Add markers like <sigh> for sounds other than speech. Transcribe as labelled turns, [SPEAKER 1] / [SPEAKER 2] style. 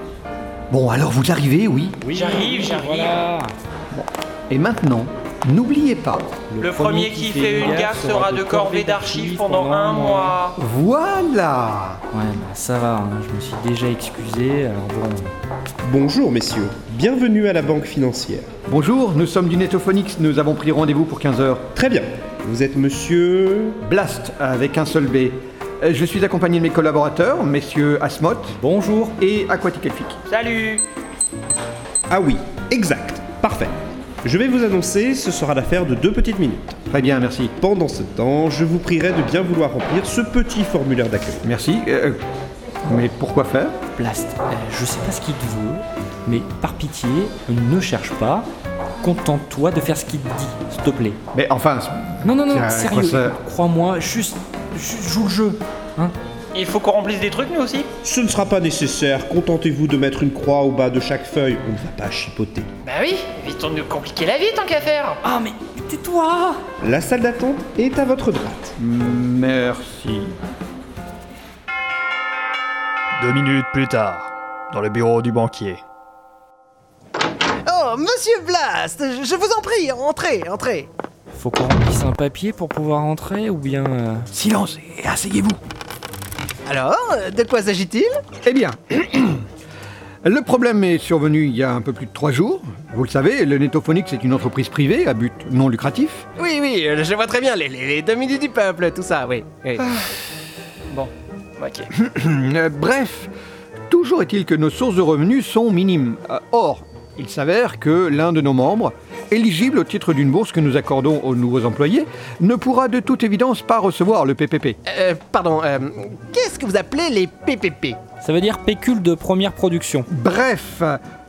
[SPEAKER 1] Bon, alors vous arrivez, oui.
[SPEAKER 2] Oui, j'arrive, j'arrive.
[SPEAKER 1] Et maintenant, n'oubliez pas.
[SPEAKER 2] Le premier qui fait une gaffe sera de corvée d'archives pendant un mois.
[SPEAKER 1] Voilà
[SPEAKER 3] Ouais, bah, ça va, hein, je me suis déjà excusé, alors bon.
[SPEAKER 4] Bonjour messieurs, bienvenue à la banque financière.
[SPEAKER 1] Bonjour, nous sommes du Netophonix, nous avons pris rendez-vous pour 15h.
[SPEAKER 4] Très bien, vous êtes monsieur...
[SPEAKER 1] Blast avec un seul B. Euh, Je suis accompagné de mes collaborateurs, messieurs Asmot. Bonjour. Et Aquatic Elfic.
[SPEAKER 2] Salut
[SPEAKER 4] Ah oui, exact, parfait. Je vais vous annoncer, ce sera l'affaire de deux petites minutes.
[SPEAKER 1] Très bien, merci.
[SPEAKER 4] Pendant ce temps, je vous prierai de bien vouloir remplir ce petit formulaire d'accueil.
[SPEAKER 1] Merci. euh, mais pourquoi faire
[SPEAKER 3] Blast, euh, je sais pas ce qu'il te veut, mais par pitié, ne cherche pas. Contente-toi de faire ce qu'il te dit, s'il te plaît.
[SPEAKER 1] Mais enfin, c'est-
[SPEAKER 3] Non, non, non,
[SPEAKER 1] Tiens,
[SPEAKER 3] sérieux,
[SPEAKER 1] quoi ça
[SPEAKER 3] crois-moi, juste, ju- joue le jeu. Hein
[SPEAKER 2] Il faut qu'on remplisse des trucs, nous aussi
[SPEAKER 4] Ce ne sera pas nécessaire, contentez-vous de mettre une croix au bas de chaque feuille, on ne va pas chipoter.
[SPEAKER 2] Bah oui, évitons de nous compliquer la vie tant qu'à faire.
[SPEAKER 3] ah, mais mais tais-toi
[SPEAKER 4] La salle d'attente est à votre droite.
[SPEAKER 1] merci.
[SPEAKER 5] Deux minutes plus tard, dans le bureau du banquier.
[SPEAKER 6] Oh, monsieur Blast, je je vous en prie, entrez, entrez.
[SPEAKER 3] Faut qu'on remplisse un papier pour pouvoir entrer, ou bien... euh,
[SPEAKER 1] Silence et asseyez-vous.
[SPEAKER 6] Alors, euh, de quoi s'agit-il
[SPEAKER 1] Eh bien, <clears throat> le problème est survenu il y a un peu plus de trois jours. Vous le savez, le Netophonix est une entreprise privée à but non lucratif.
[SPEAKER 6] Oui, oui, euh, je vois très bien, les, les, les deux minutes du peuple, tout ça, oui. oui.
[SPEAKER 2] Ok.
[SPEAKER 1] Euh, bref, toujours est-il que nos sources de revenus sont minimes. Euh, or, il s'avère que l'un de nos membres, éligible au titre d'une bourse que nous accordons aux nouveaux employés, ne pourra de toute évidence pas recevoir le PPP.
[SPEAKER 6] Euh, pardon, euh, qu'est-ce que vous appelez les PPP
[SPEAKER 3] Ça veut dire pécule de première production.
[SPEAKER 1] Bref,